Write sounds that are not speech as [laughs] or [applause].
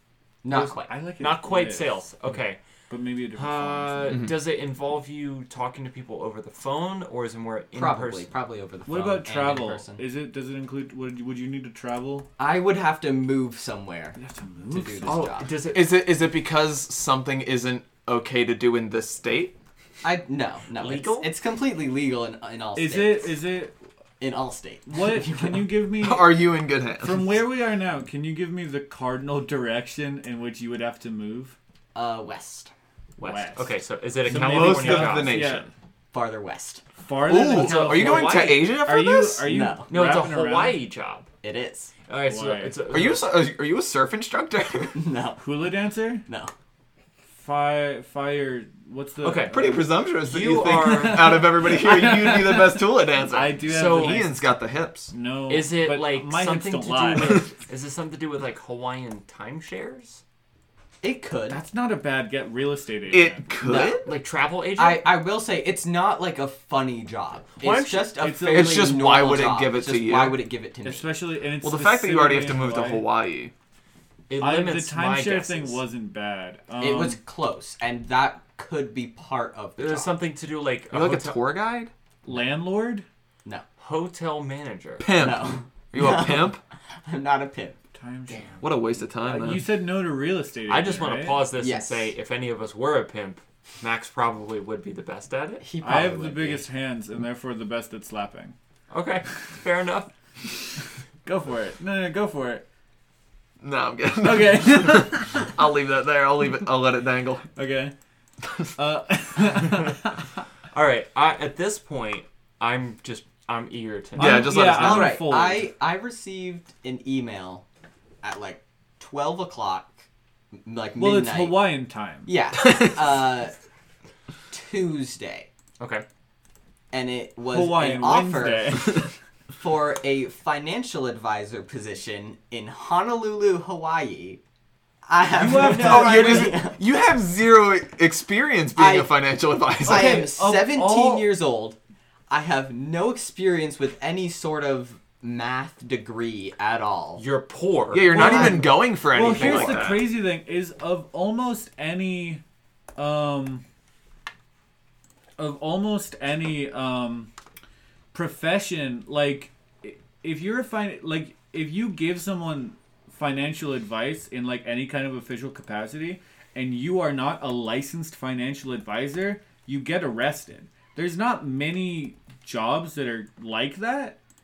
not quite. I like it. Not quite Yes. sales. Okay. but maybe a Uh, different. form. Does it involve you talking to people over the phone, or is it more in Probably, person? probably over the phone. What about and in travel? person. Is it? Does it include? Would you, would you need to travel? I would have to move somewhere. You have to To move. do this Oh, job. does it? Is it is it because something isn't okay to do in this state? [laughs] I no no it's- Legal? It's, completely legal in, in all is states. it? Is it? in all states? What can you give me? Are you in good hands? From where we are now, can you give me the cardinal direction in which you would have to move? Uh, west, West. West. Okay, so is it a So maybe California most of job? the Yeah. nation. farther west. Farther than Ooh, California. are you going to Hawaii. Asia for Are you? this? Are you? No. No, it's a wrapping around? Hawaii job. It is. [laughs] All right, so Hawaii. it's a, Are you so- are you a surf instructor? No, Hula dancer? no. Fire. Fire. What's the? Okay. [laughs] Pretty presumptuous that you, You think are- [laughs] out of everybody here you'd be the best Tula dancer. I do have. So- the nice- Ian's got the hips. no. Is it but like my hips something to don't lie. do [laughs] with? Is it something to do with like Hawaiian timeshares, It could. That's not a bad get. Real estate agent. It could. No. like travel agent? I, I will say it's not like a funny job. Why don't It's you- just a it's a- fairly It's just why normal would it job. give it It's to just you? Why would it give it to me? Especially and it's Well, the fact that you already have to specifically in move to Hawaii. it I, the limits my timeshare guesses. thing wasn't bad. Um, it was close, and that could be part of the job. There's something to do like a Are you like a hotel, tour guide? landlord no, hotel manager. Pimp. no, [laughs] Are you a pimp? I'm not a pimp. timeshare. What a waste of time, Uh, man. you said no to real estate. Agent, I just want right? to pause this Yes. and say, if any of us were a pimp, Max probably would be the best at it. He probably I have the would be. biggest hands and therefore the best at slapping. Okay, [laughs] fair enough. Go for it. No, no, no, go for it. [laughs] no, [laughs] I'm good. Okay. [laughs] I'll leave that there. I'll leave it. I'll let it dangle. okay. Uh, All right. I, at this point, I'm just I'm eager to. know. Yeah, just [laughs] let yeah, us know. I'm All right. full. I I received an email at like twelve o'clock, m- like well, it's midnight. Hawaiian time. Yeah, uh, Tuesday, Okay. and it was Hawaiian an offer Wednesday. [laughs] for a financial advisor position in Honolulu, Hawaii. I have, You have no no Oh, you're idea. just, you have zero experience being I- a financial advisor. I am of 17 all- years old. I have no experience with any sort of math degree at all. You're poor. Yeah, you're not Well, even going for anything well, here's like the that. crazy thing: is of almost any, um, of almost any um, profession, like i- if you're a fin- like if you give someone financial advice in like any kind of official capacity, and you are not a licensed financial advisor, you get arrested. There's not many jobs that are like that.